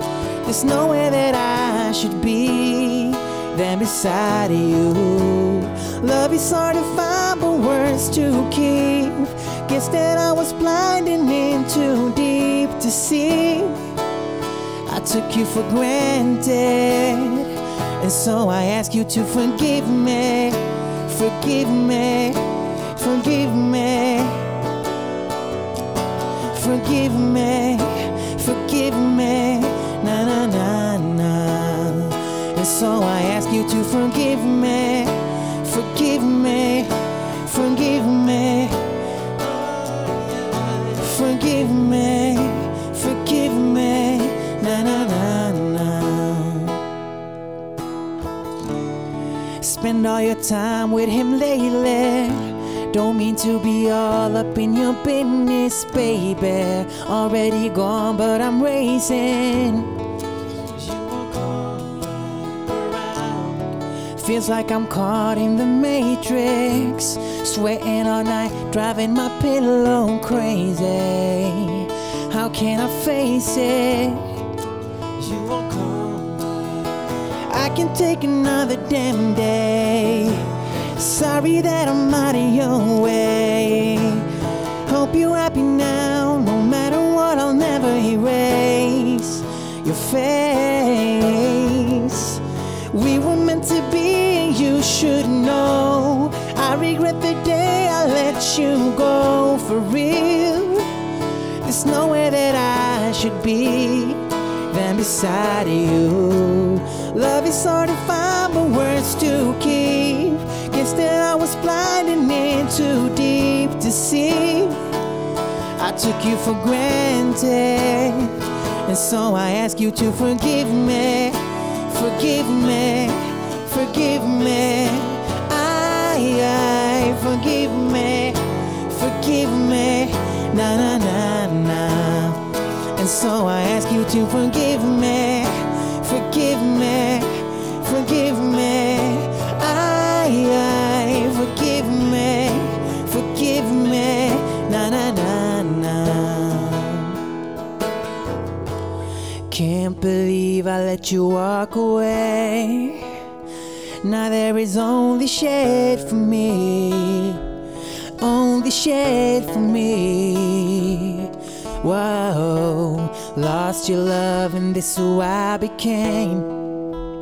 There's nowhere that I should be than beside you. Love is hard to find, but words to keep. Guess that I was blind and in too deep to see. I took you for granted, and so I ask you to forgive me, forgive me, forgive me, forgive me, forgive me, na na na na. And so I ask you to forgive me, forgive me, forgive me, forgive me, forgive me, na na na na. Spend all your time with him lately. Don't mean to be all up in your business, baby. Already gone, but I'm racing. Feels like I'm caught in the matrix. Sweating all night, driving my pillow crazy. How can I face it? You won't come. I can take another damn day. Sorry that I'm out of your way. Hope you're happy now. No matter what, I'll never erase your face. We were meant to be, you should know. I regret the day I let you go for real. There's nowhere that I should be than beside you. Love is hard to find, but words to keep. Guess that I was blind and in too deep to see. I took you for granted, and so I ask you to forgive me, forgive me, forgive me. I, I forgive me, forgive me, na na na na. And so I ask you to forgive me, forgive me, forgive me. I, I forgive me, forgive me, na na na na. Can't believe I let you walk away. Now there is only shade for me. Only shade for me. Whoa, lost your love, and this who I became.